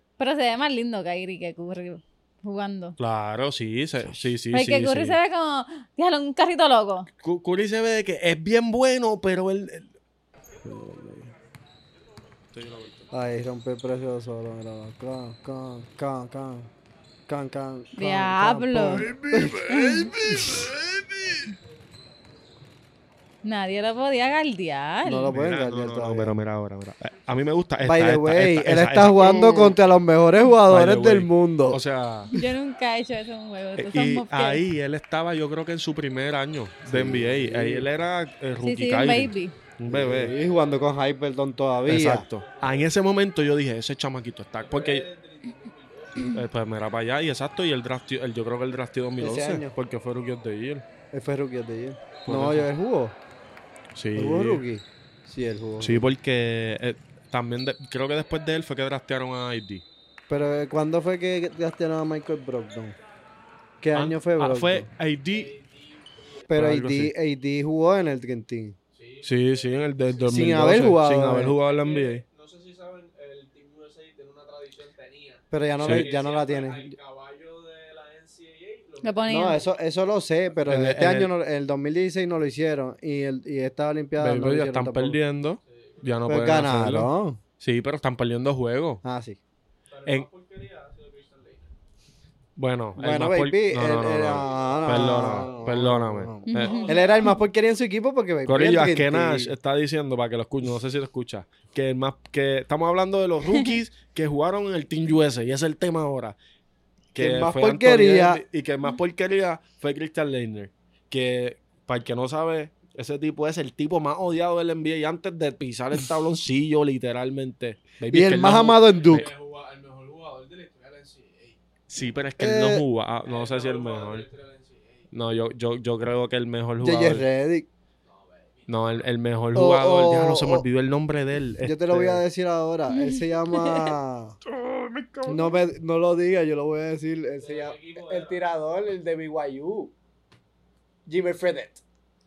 Pero se ve más lindo Kairi que Curry jugando. Claro, sí, se- sí, sí, Porque sí, Curry sí. se ve como, dígalo, un carrito loco. Cu- Curry se ve que es bien bueno, pero él... él- Ahí rompe el precio solo, mira. Can, can, can, can. Can, can, can, can, Diablo. pum. Nadie lo podía galdear. No lo pueden Mira, no, cambiar no, no, todavía. pero mira, ahora, mira. Eh, A mí me gusta esta, By the esta, way, esta, él esa, está esa. jugando contra los mejores jugadores By the del way. mundo. O sea... Yo nunca he hecho eso en un juego. Estos son Eh, Y mosquetes. ahí él estaba, yo creo que en su primer año de NBA. Ahí él era eh, Sí, rookie sí, un Kyrie, baby. un bebé. Y jugando con Hyperdon todavía. Exacto. Ah, en ese momento yo dije, ese chamaquito está. Porque. eh, pues mira para allá, y exacto. Y el draft, el, yo creo que el draft de 2011. año. Porque fue rookie of the year. Él fue rookie de ayer. Por No, eso. yo él jugó. Sí. ¿Él jugó rookie? Sí, él jugó. Sí, porque eh, también de- creo que después de él fue que draftearon a ID. Pero eh, ¿cuándo fue que gastaron a Michael Brogdon? ¿Qué Ah, año fue ah, Brogdon? fue ID. Pero algo así. AD, AD jugó en el Dream Team. Sí, sí, en el del 2012. haber jugado, Sin eh. haber jugado en la NBA. No sé si saben, el Team USA tiene una tradición, tenía. Pero ya no, Sí. le- ya no la Siempre tiene. Al caballo de la NCAA Lo lo meten ponían. No, eso, eso lo sé, pero En el- este en año, el- no- en el 2016 no lo hicieron. Y, el, y esta Olimpiada Baby, no lo ya hicieron están tampoco. perdiendo. Ya no Pues pueden hacerlo. ganaron. Sí, pero están perdiendo juegos. Ah, sí. En- porquería, ha sido Christian Lake. Bueno, el bueno, más por- baby. no, él- no, no, él- no. ah, no, Perdona, no, no, perdóname. no, no. Eh, Ujú. Él era el más porquería en su equipo porque baby. Corillo, era el Dream Askenash Team. está diciendo, para que lo escuche, no sé si lo escucha, que el más que estamos hablando de los rookies que jugaron en el Team USA y ese es el tema ahora. Que el más fue Anthony porquería- Davis y que el más porquería fue Christian Leitner, que para el que no sabe, ese tipo es el tipo más odiado del NBA y antes de pisar el tabloncillo literalmente. Baby, Y es que el él más no- amado en Duke. El, jugador- el mejor jugador de la historia de la NCAA. Sí, pero es que él no Eh, juega, ah, no sé si el jugador de la mejor. historia de la NCAA. No, yo, yo, yo creo que el mejor J.J. jugador Redick. No, el, el mejor O- jugador. o- ya no se me o- olvidó el nombre de él. oh, Yo te lo voy a este, decir ahora. Él se llama. no, me, no lo diga, yo lo voy a decir. Él se llama. El tirador, el de BYU. Jimmy Fredette.